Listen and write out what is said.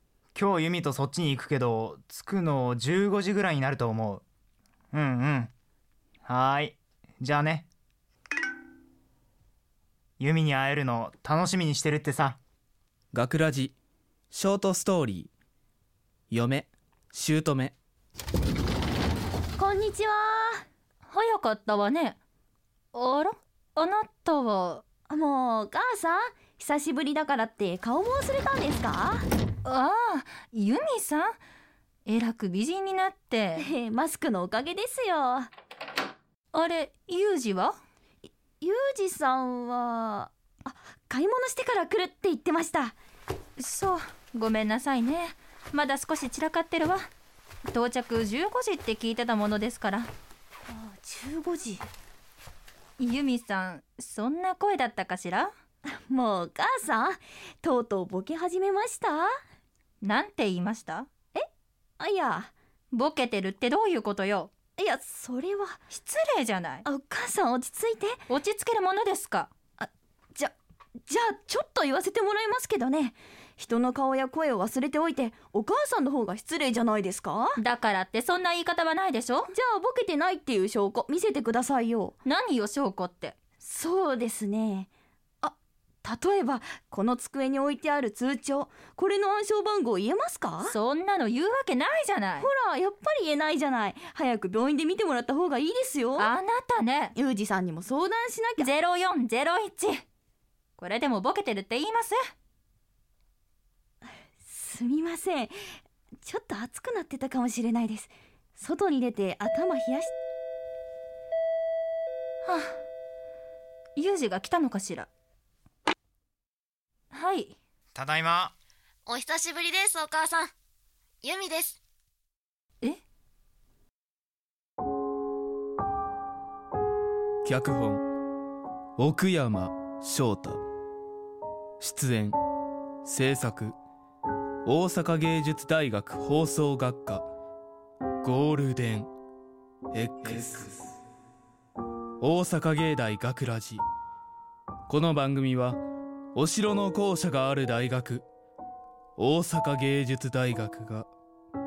今日ユミとそっちに行くけど着くの15時ぐらいになると思ううんうんはーいじゃあねユミに会えるの楽しみにしてるってさ学ラジショートストーリー嫁姑こんにちは。早かったわね。あら、あなたは。もう母さん久しぶりだからって顔も忘れたんですかああ、由美さん。えらく美人になって。 マスクのおかげですよあれ、ユージは。ユージさんはあ買い物してから来るって言ってましたそう、ごめんなさいね。まだ少し散らかってるわ。到着15時って聞いてたものですから。あ15時由美さん、そんな声だったかしら。もう母さんとうとうボケ始めましたなんて言いました。あいやボケてるってどういうことよ。いやそれは失礼じゃない。あお母さん落ち着いて落ち着けるものですか。じゃあちょっと言わせてもらいますけどね人の顔や声を忘れておいてお母さんの方が失礼じゃないですかだからってそんな言い方はないでしょじゃあボケてないっていう証拠見せてくださいよ何よ証拠ってそうですねあ例えばこの机に置いてある通帳これの暗証番号言えますかほそんなの言うわけないじゃないらやっぱり言えないじゃない早く病院で見てもらった方がいいですよあなたねユージさんにも相談しなきゃ0401これでもボケてるって言いますすみませんちょっと熱くなってたかもしれないです外に出て頭冷やしユージが来たのかしらはいただいまお久しぶりです、お母さん。ユミです。脚本奥山翔太出演制作大阪芸術大学放送学科ゴールデン X 大阪芸大学ラジこの番組はお城の校舎がある大学大阪芸術大学が